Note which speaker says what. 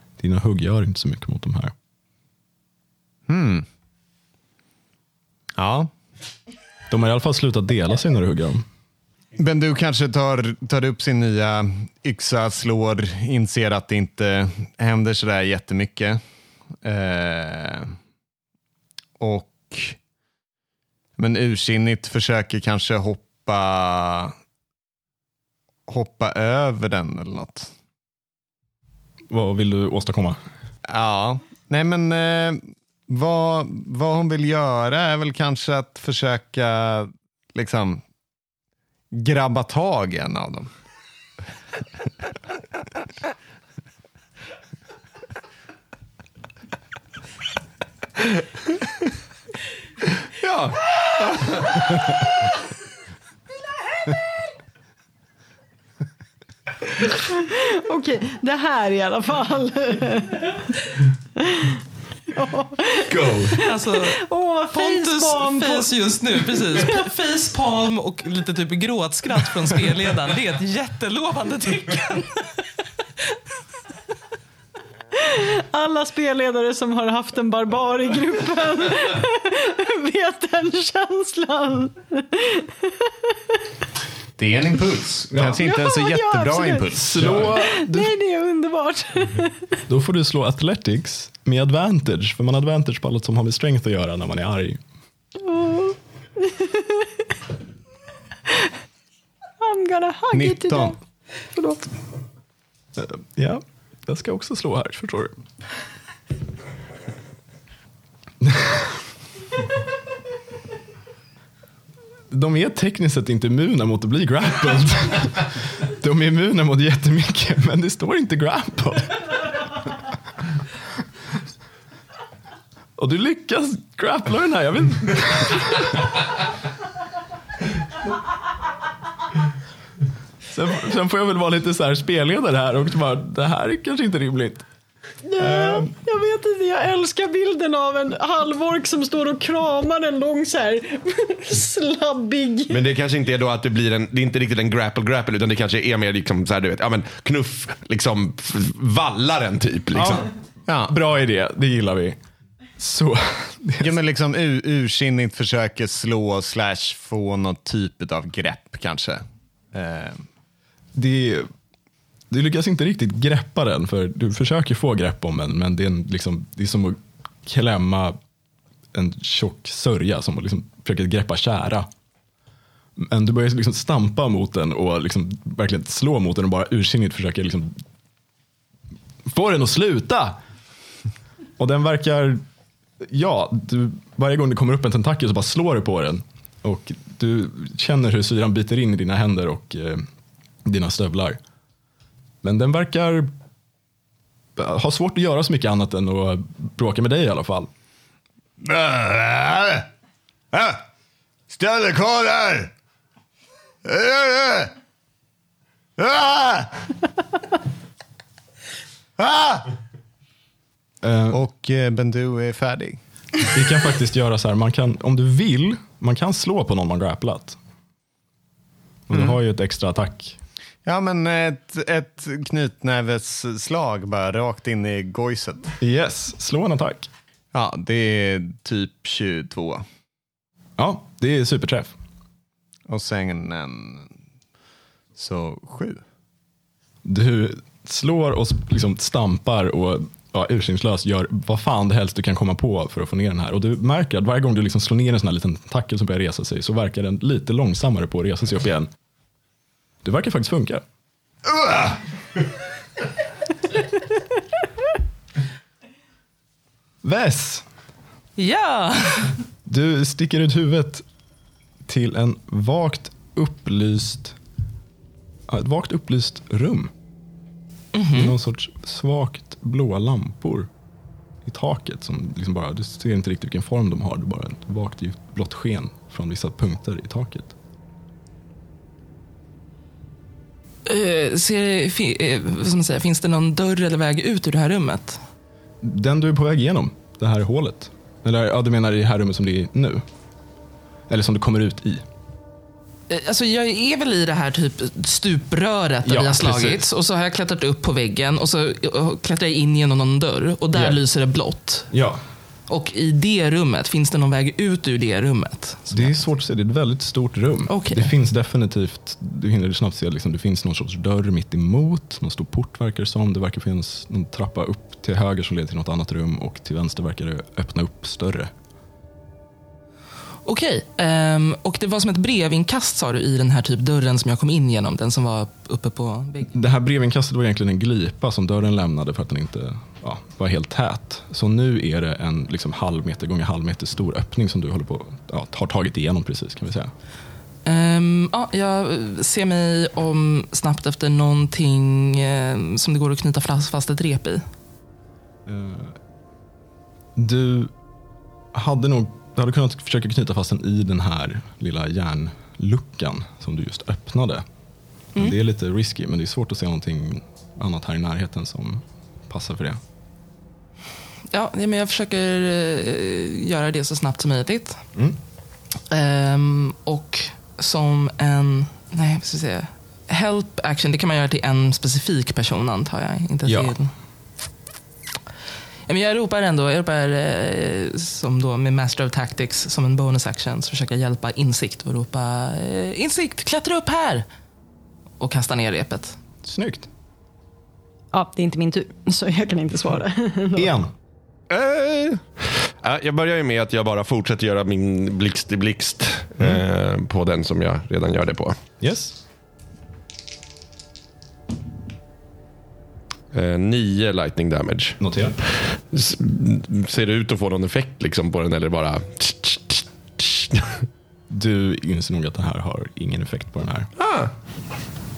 Speaker 1: dina hugg gör inte så mycket mot de här.
Speaker 2: Ja.
Speaker 1: De har i alla fall slutat dela sig när du hugger dem.
Speaker 2: Men du kanske tar, tar upp sin nya yxa, slår, inser att det inte händer sådär jättemycket. Eh, och men ursinnigt försöker kanske hoppa hoppa över den eller något.
Speaker 1: Vad vill du åstadkomma?
Speaker 2: Ja, nej men eh, vad, vad hon vill göra är väl kanske att försöka liksom grabba tag i en av dem. ja.
Speaker 3: Okej, det här i alla fall.
Speaker 4: Alltså,
Speaker 3: Åh,
Speaker 4: Pontus face just nu, precis. Facepalm och lite typ gråtskratt från spelledaren. Det är ett jättelovande tecken.
Speaker 3: Alla spelledare som har haft en barbar i gruppen vet den känslan.
Speaker 2: Det är en impuls. Kanske inte en så
Speaker 3: Ja, ja,
Speaker 2: jättebra
Speaker 3: absolut.
Speaker 2: impuls.
Speaker 1: Slå, du,
Speaker 3: Nej, det är underbart.
Speaker 1: då får du slå athletics med advantage. För man har advantage på allt som har med strength att göra när man är arg.
Speaker 3: I'm gonna hug you to
Speaker 2: 19.
Speaker 3: death. Förlåt.
Speaker 1: Eh, Ja, jag ska också slå här, förstår du. De är tekniskt sett inte immuna mot att bli grappled. De är immuna mot jättemycket, men det står inte grappled. Och du lyckas grappla den här. Jag vet inte. Sen, sen får jag väl vara lite så här spelledare här och bara, det här är kanske inte rimligt.
Speaker 3: Ja, jag vet inte, jag älskar bilden av en halvork som står och kramar en lång så här slabbig.
Speaker 5: Men det kanske inte är då att det blir en, det är inte riktigt en grapple grapple utan det kanske är mer liksom så här, du vet, ja men knuff, liksom vallaren typ liksom.
Speaker 1: Ja. Bra idé, det gillar vi. Så,
Speaker 2: Ja, men liksom ur, ursinnigt försöker slå slash få något typ av grepp kanske. Eh,
Speaker 1: det, du lyckas inte riktigt greppa den, för du försöker få grepp om den, men det är, en, liksom, det är som att klämma en tjock sörja, som att liksom försöka greppa kära. Men du börjar liksom stampa mot den och liksom verkligen slå mot den och bara ursinnigt försöker liksom få den att sluta. Och den verkar, ja, du, varje gång det kommer upp en tentakel så bara slår du på den. Och du känner hur syran biter in i dina händer och eh, dina stövlar. Men den verkar ha svårt att göra så mycket annat än att bråka med dig i alla fall.
Speaker 2: Stöldekarlar!
Speaker 1: Eh,
Speaker 2: Och eh, Bendu är färdig.
Speaker 1: Vi kan faktiskt göra så här, man kan, om du vill, man kan slå på någon man grapplat. Och du har ju ett extra attack.
Speaker 2: Ja, men ett, ett knytnävesslag bara rakt in i gojset.
Speaker 1: Yes, slå en attack.
Speaker 2: Ja, det är typ 22.
Speaker 1: Ja, det är superträff.
Speaker 2: Och sen en... Så sju.
Speaker 1: Du slår och liksom stampar och ja, urskillningslöst gör vad fan det helst du kan komma på för att få ner den här. Och du märker att varje gång du liksom slår ner en sån här liten tackel som börjar resa sig så verkar den lite långsammare på att resa sig upp igen. Det verkar faktiskt funka. Väs!
Speaker 4: Ja!
Speaker 1: Du sticker ut huvudet till en vagt upplyst, ett vagt upplyst rum. Med någon sorts svagt blåa lampor i taket. Som liksom bara, du ser inte riktigt vilken form de har. Det är bara ett vagt blått sken från vissa punkter i taket.
Speaker 4: Ser, eh, vad ska man säga, finns det någon dörr eller väg ut ur det här rummet?
Speaker 1: Den du är på väg igenom, det här hålet. Eller ja, du menar i det här rummet som det är nu? Eller som du kommer ut i?
Speaker 4: Eh, Alltså jag är väl i det här typ stupröret där
Speaker 1: Ja,
Speaker 4: vi har slagits.
Speaker 1: precis.
Speaker 4: Och så har jag klättrat upp på väggen och så eh, klättrar jag in genom någon dörr. Och där
Speaker 1: Ja.
Speaker 4: lyser det blått.
Speaker 1: Ja.
Speaker 4: Och i det rummet, finns det någon väg ut ur det rummet?
Speaker 1: Det är svårt att se. Det är ett väldigt stort rum.
Speaker 4: Okej.
Speaker 1: Det finns definitivt, du hinner snabbt se, liksom, det finns någon sorts dörr mitt emot. Någon stor port verkar det som. Det verkar finnas någon trappa upp till höger som leder till något annat rum och till vänster verkar det öppna upp större.
Speaker 4: Okej, ehm, och det var som ett brevinkast sa du i den här typ dörren som jag kom in genom. Den som var uppe på väggen.
Speaker 1: Det här brevinkastet var egentligen en glipa som dörren lämnade för att den inte ja, var helt tät. Så nu är det en liksom, halv meter gånger halv meter stor öppning som du håller på, ja, har tagit igenom precis kan vi säga.
Speaker 4: Ehm, ja, jag ser mig om snabbt efter någonting ehm, som det går att knyta fast ett rep i.
Speaker 1: Du hade nog du hade kunnat försöka knyta fast den i den här lilla järnluckan som du just öppnade. Men Det är lite risky, men det är svårt att se någonting annat här i närheten som passar för det.
Speaker 4: Ja, men jag försöker eh, göra det så snabbt som möjligt.
Speaker 1: Mm.
Speaker 4: Ehm, och som en, nej, vad ska jag säga, help action, det kan man göra till en specifik person antar jag. Inte
Speaker 1: Ja.
Speaker 4: till... Men jag ropar ändå, jag ropar eh, som då med Master of Tactics som en bonus action, så försöker jag hjälpa Insikt och ropa eh, Insikt, klättra upp här! Och kasta ner repet.
Speaker 1: Snyggt.
Speaker 3: Ja, det är inte min tur, så jag kan inte svara.
Speaker 1: En.
Speaker 5: Ja, jag börjar ju med att jag bara fortsätter göra min blixt i blixt eh, på den som jag redan gör det på.
Speaker 1: Yes.
Speaker 5: Eh, nio lightning damage.
Speaker 1: Notera.
Speaker 5: S- Ser det ut att få någon effekt liksom på den eller bara...
Speaker 1: Du inser nog att det här har ingen effekt på den här.
Speaker 5: Ah,